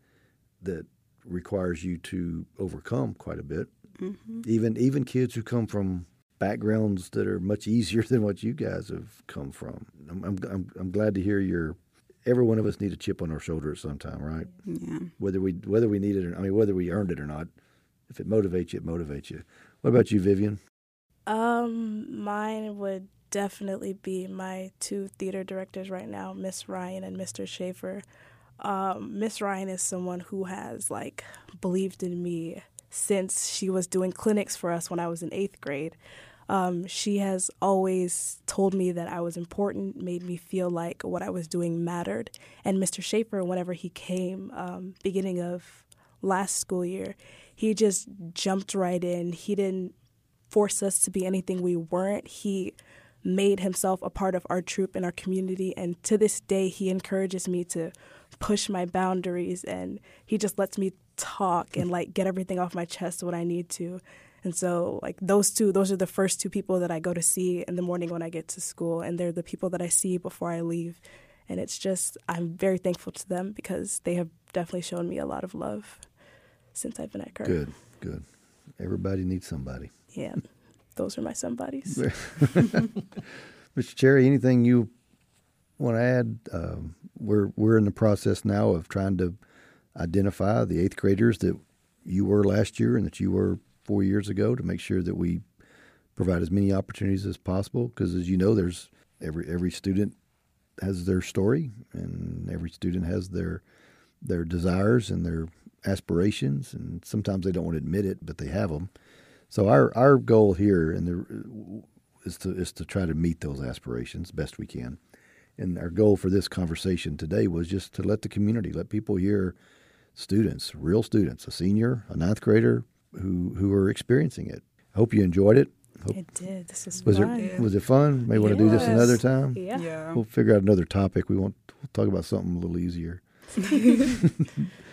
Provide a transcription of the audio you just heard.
that requires you to overcome quite a bit. Mm-hmm. Even even kids who come from backgrounds that are much easier than what you guys have come from. I'm I'm I'm, I'm glad to hear your. Every one of us need a chip on our shoulder at some time, right? Yeah. Whether we whether we need it or I mean whether we earned it or not. If it motivates you, it motivates you. What about you, Vivian? Um, mine would definitely be my two theater directors right now, Miss Ryan and Mr. Schaefer. Um, Miss Ryan is someone who has like believed in me since she was doing clinics for us when I was in eighth grade. Um, she has always told me that I was important, made me feel like what I was doing mattered. And Mr. Schaefer, whenever he came, um, beginning of last school year, he just jumped right in. He didn't force us to be anything we weren't. He made himself a part of our troupe and our community. And to this day, he encourages me to push my boundaries and he just lets me talk and like get everything off my chest when I need to. And so, like, those two, those are the first two people that I go to see in the morning when I get to school. And they're the people that I see before I leave. And it's just, I'm very thankful to them because they have definitely shown me a lot of love since I've been at Kerr. Good, good. Everybody needs somebody. Yeah, those are my somebodies. Mr. Cherry, anything you want to add? Um, we're we're in the process now of trying to identify the eighth graders that you were last year and that you were four years ago to make sure that we provide as many opportunities as possible. Because as you know, there's every every student has their story, and every student has their their desires and their aspirations, and sometimes they don't want to admit it, but they have them. So our our goal here and the is to is to try to meet those aspirations best we can. And our goal for this conversation today was just to let the community, let people hear students, real students, a senior, a ninth grader who who are experiencing it. I hope you enjoyed it. Hope, It did. This was, was fun. it was it fun? May want to do this another time. Yeah. Yeah. We'll figure out another topic. We won't we'll talk about something a little easier.